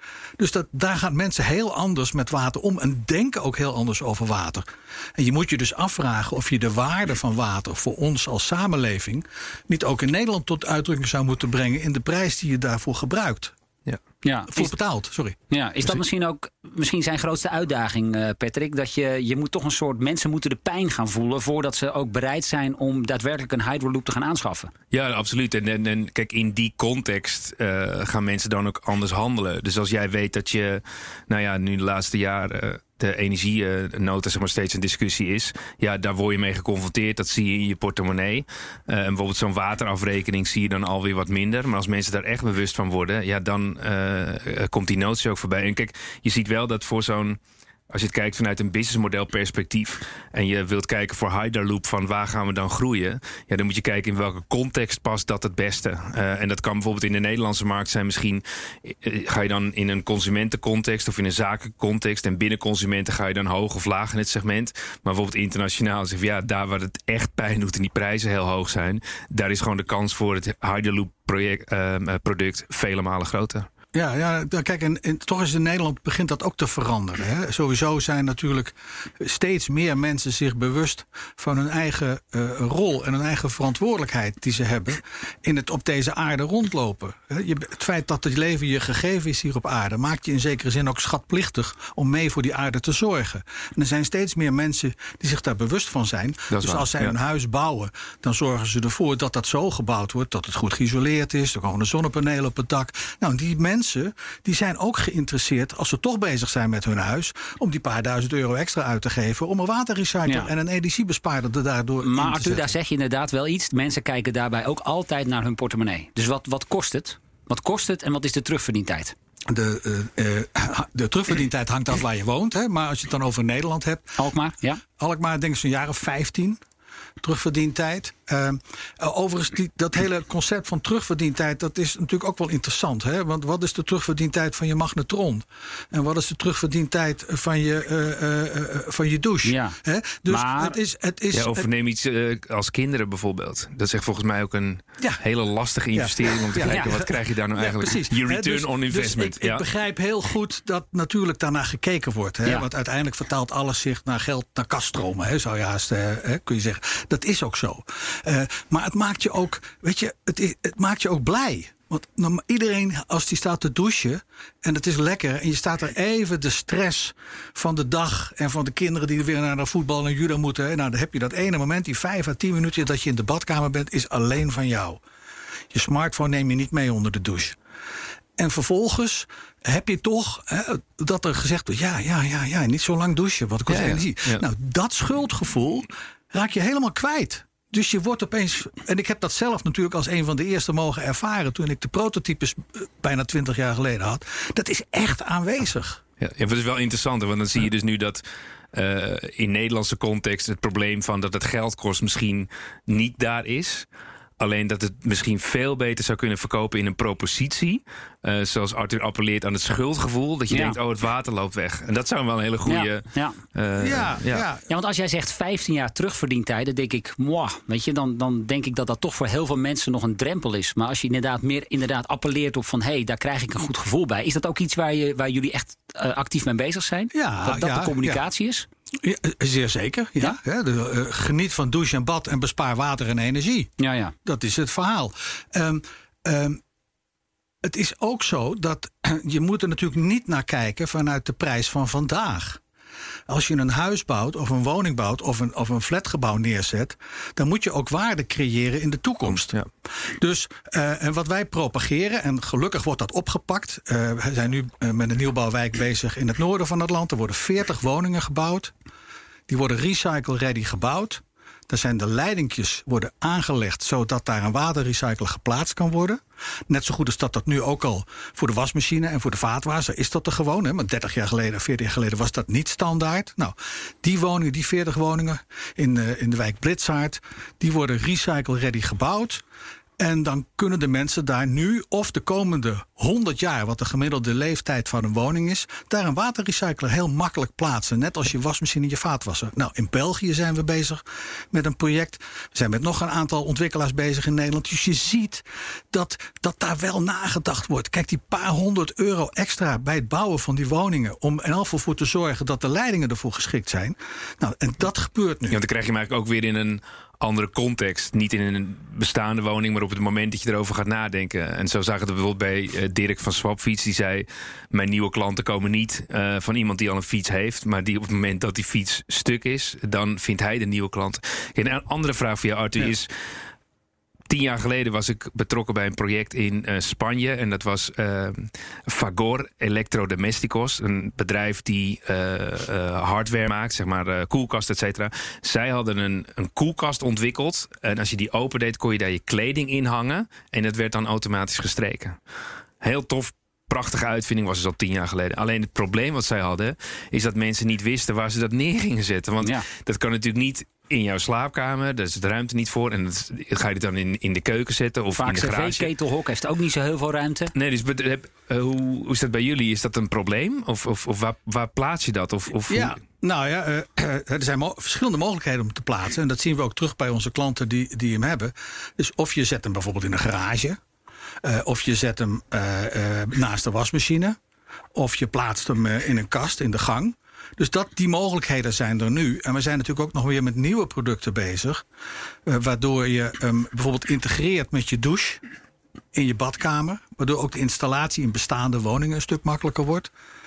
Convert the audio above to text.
Dus dat, daar gaan mensen heel anders met water om en denken ook heel anders over water. En je moet je dus afvragen of je de waarde van water voor ons als samenleving niet ook in Nederland tot uitdrukking zou moeten brengen in de prijs die je daarvoor gebruikt. Ja. Voor betaald, sorry. Ja, is dat misschien ook misschien zijn grootste uitdaging, uh, Patrick? Dat je, je moet toch een soort mensen moeten de pijn gaan voelen voordat ze ook bereid zijn om daadwerkelijk een hydroloop te gaan aanschaffen. Ja, absoluut. En, en, en kijk, in die context uh, gaan mensen dan ook anders handelen. Dus als jij weet dat je, nou ja, nu de laatste jaren de energienota zeg maar, steeds een discussie is. Ja, daar word je mee geconfronteerd. Dat zie je in je portemonnee. Uh, bijvoorbeeld zo'n waterafrekening zie je dan alweer wat minder. Maar als mensen daar echt bewust van worden, ja, dan uh, komt die notie ook voorbij. En kijk, je ziet wel dat voor zo'n als je het kijkt vanuit een businessmodel perspectief en je wilt kijken voor Hyderloop van waar gaan we dan groeien, ja, dan moet je kijken in welke context past dat het beste. Uh, en dat kan bijvoorbeeld in de Nederlandse markt zijn. Misschien uh, ga je dan in een consumentencontext of in een zakencontext en binnen consumenten ga je dan hoog of laag in het segment. Maar bijvoorbeeld internationaal zeg je ja, daar waar het echt pijn doet en die prijzen heel hoog zijn, daar is gewoon de kans voor het Hyderloop project, product vele malen groter. Ja, ja dan kijk, en, en toch is in Nederland begint dat ook te veranderen. Hè. Sowieso zijn natuurlijk steeds meer mensen zich bewust van hun eigen eh, rol en hun eigen verantwoordelijkheid die ze hebben in het op deze aarde rondlopen. Je, het feit dat het leven je gegeven is hier op aarde, maakt je in zekere zin ook schatplichtig om mee voor die aarde te zorgen. En er zijn steeds meer mensen die zich daar bewust van zijn. Dus waar, als zij ja. een huis bouwen, dan zorgen ze ervoor dat dat zo gebouwd wordt dat het goed geïsoleerd is. Er komen zonnepanelen op het dak. Nou, die mensen die zijn ook geïnteresseerd, als ze toch bezig zijn met hun huis, om die paar duizend euro extra uit te geven om een waterrecycler Ja. en een energiebespaarder er daardoor Maar Arthur, zetten. daar zeg je inderdaad wel iets. Mensen kijken daarbij ook altijd naar hun portemonnee. Dus wat, wat kost het? Wat kost het en wat is de terugverdientijd? De, eh, eh, de terugverdientijd hangt af waar je woont. Hè? Maar als je het dan over Nederland hebt. Alkmaar, ja? Alkmaar denk ik zo'n jaar of 15 terugverdientijd. Eh, overigens, die, dat hele concept van terugverdientijd... dat is natuurlijk ook wel interessant. Hè? Want wat is de terugverdientijd van je magnetron? En wat is de terugverdientijd van je, eh, eh, eh, van je douche? Ja. Hè? Dus Maar- het is... Het is Ja, of neem iets als kinderen bijvoorbeeld. Dat is echt volgens mij ook een Ja. hele lastige investering om te kijken wat krijg je daar nou Ja, eigenlijk. precies. Je return dus- on dus investment. ik, ja. ik begrijp heel goed dat natuurlijk daarnaar gekeken wordt. Hè? Want uiteindelijk vertaalt alles zich naar geld, naar kaststromen. Hè? Zou je haast hè, kun je zeggen. Dat is ook zo. Eh, maar het maakt je ook, weet je, het, het maakt je ook blij. Want iedereen, als die staat te douchen en het is lekker... en je staat er even de stress van de dag... en van de kinderen die weer naar de voetbal en judo moeten... nou, dan heb je dat ene moment, die vijf à tien minuten... dat je in de badkamer bent, is alleen van jou. Je smartphone neem je niet mee onder de douche. En vervolgens heb je toch hè, dat er gezegd wordt: ja, ja, ja, ja, niet zo lang douchen, wat kost ja, energie. ja. Nou, dat schuldgevoel raak je helemaal kwijt. Dus je wordt opeens. En ik heb dat zelf natuurlijk als een van de eerste mogen ervaren. toen ik de prototypes eh, bijna twintig jaar geleden had. Dat is echt aanwezig. Ja, ja, dat is wel interessant, want dan zie je dus nu dat eh, in Nederlandse context het probleem van dat het geld kost misschien niet daar is. Alleen dat het misschien veel beter zou kunnen verkopen in een propositie. Eh, zoals Arthur appelleert aan het schuldgevoel. Dat je Ja. denkt, oh, het water loopt weg. En dat zou wel een hele goede. Ja, ja. eh, ja, ja. Ja, want als jij zegt 15 jaar terugverdientijd, dan denk ik, moi, weet je, dan, dan denk ik dat dat toch voor heel veel mensen nog een drempel is. Maar als je inderdaad meer inderdaad appelleert op van, hé, hey, daar krijg ik een goed gevoel bij. Is dat ook iets waar, je, waar jullie echt eh, actief mee bezig zijn? Ja, dat dat ja, de communicatie is? Ja, eh, zeer zeker. Ja. De, eh, geniet van douche en bad en bespaar water en energie. Ja, ja. Dat is het verhaal. Ehm, ehm, het is ook zo dat je moet er natuurlijk niet naar kijken vanuit de prijs van vandaag. Als je een huis bouwt of een woning bouwt of een, of een flatgebouw neerzet, dan moet je ook waarde creëren in de toekomst. Ja. Dus eh, en wat wij propageren, en gelukkig wordt dat opgepakt. eh, we zijn nu eh, met een nieuwbouwwijk bezig in het noorden van het land. Er worden 40 woningen gebouwd. Die worden recycle-ready gebouwd. Daar zijn de leidingjes worden aangelegd zodat daar een waterrecycler geplaatst kan worden. Net zo goed als dat dat nu ook al voor de wasmachine en voor de vaatwasser is dat er gewoon. Hè? Maar 30 jaar geleden, 40 jaar geleden was dat niet standaard. Nou, die woningen, die 40 woningen in, eh, in de wijk Blitzaart, die worden recycle-ready gebouwd. En dan kunnen de mensen daar nu of de komende 100 jaar, wat de gemiddelde leeftijd van een woning is, daar een waterrecycler heel makkelijk plaatsen. Net als je wasmachine en je vaatwasser. Nou, in België zijn we bezig met een project. We zijn met nog een aantal ontwikkelaars bezig in Nederland. Dus je ziet dat, dat daar wel nagedacht wordt. Kijk, die paar honderd euro extra bij het bouwen van die woningen. om er geval voor te zorgen dat de leidingen ervoor geschikt zijn. Nou, en dat gebeurt nu. Ja, dan krijg je hem eigenlijk ook weer in een andere context. Niet in een bestaande woning, maar op het moment dat je erover gaat nadenken. En zo zagen het bijvoorbeeld bij eh, Dirk van Swapfiets. Die zei, mijn nieuwe klanten komen niet eh, van iemand die al een fiets heeft. Maar die op het moment dat die fiets stuk is, dan vindt hij de nieuwe klant. En een andere vraag voor jou, Arthur, Ja. is... Tien jaar geleden was ik betrokken bij een project in eh, Spanje. En dat was eh, Fagor Electrodomesticos. Een bedrijf die eh, eh, hardware maakt, zeg maar eh, koelkast, et cetera. Zij hadden een, een koelkast ontwikkeld. En als je die opendeed, kon je daar je kleding in hangen. En dat werd dan automatisch gestreken. Heel tof. Prachtige uitvinding was dus al tien jaar geleden. Alleen het probleem wat zij hadden, is dat mensen niet wisten waar ze dat neer gingen zetten. Want Ja. dat kan natuurlijk niet in jouw slaapkamer. Daar is de ruimte niet voor. En dat, ga je het dan in, in de keuken zetten of Vaak in de garage. cv-ketelhok heeft ook niet zo heel veel ruimte. Nee, dus heb- eh, hoe, hoe is dat bij jullie? Is dat een probleem? Of, of, of waar, waar plaats je dat? Of, of Ja, hoe- nou ja, eh, er zijn mo- verschillende mogelijkheden om te plaatsen. En dat zien we ook terug bij onze klanten die, die hem hebben. Dus of je zet hem bijvoorbeeld in een garage. Uh, of je zet hem uh, naast de wasmachine. Of je plaatst hem in een kast in de gang. Dus dat, die mogelijkheden zijn er nu. En we zijn natuurlijk ook nog weer met nieuwe producten bezig. waardoor je um, bijvoorbeeld integreert met je douche in je badkamer. Waardoor ook de installatie in bestaande woningen een stuk makkelijker wordt.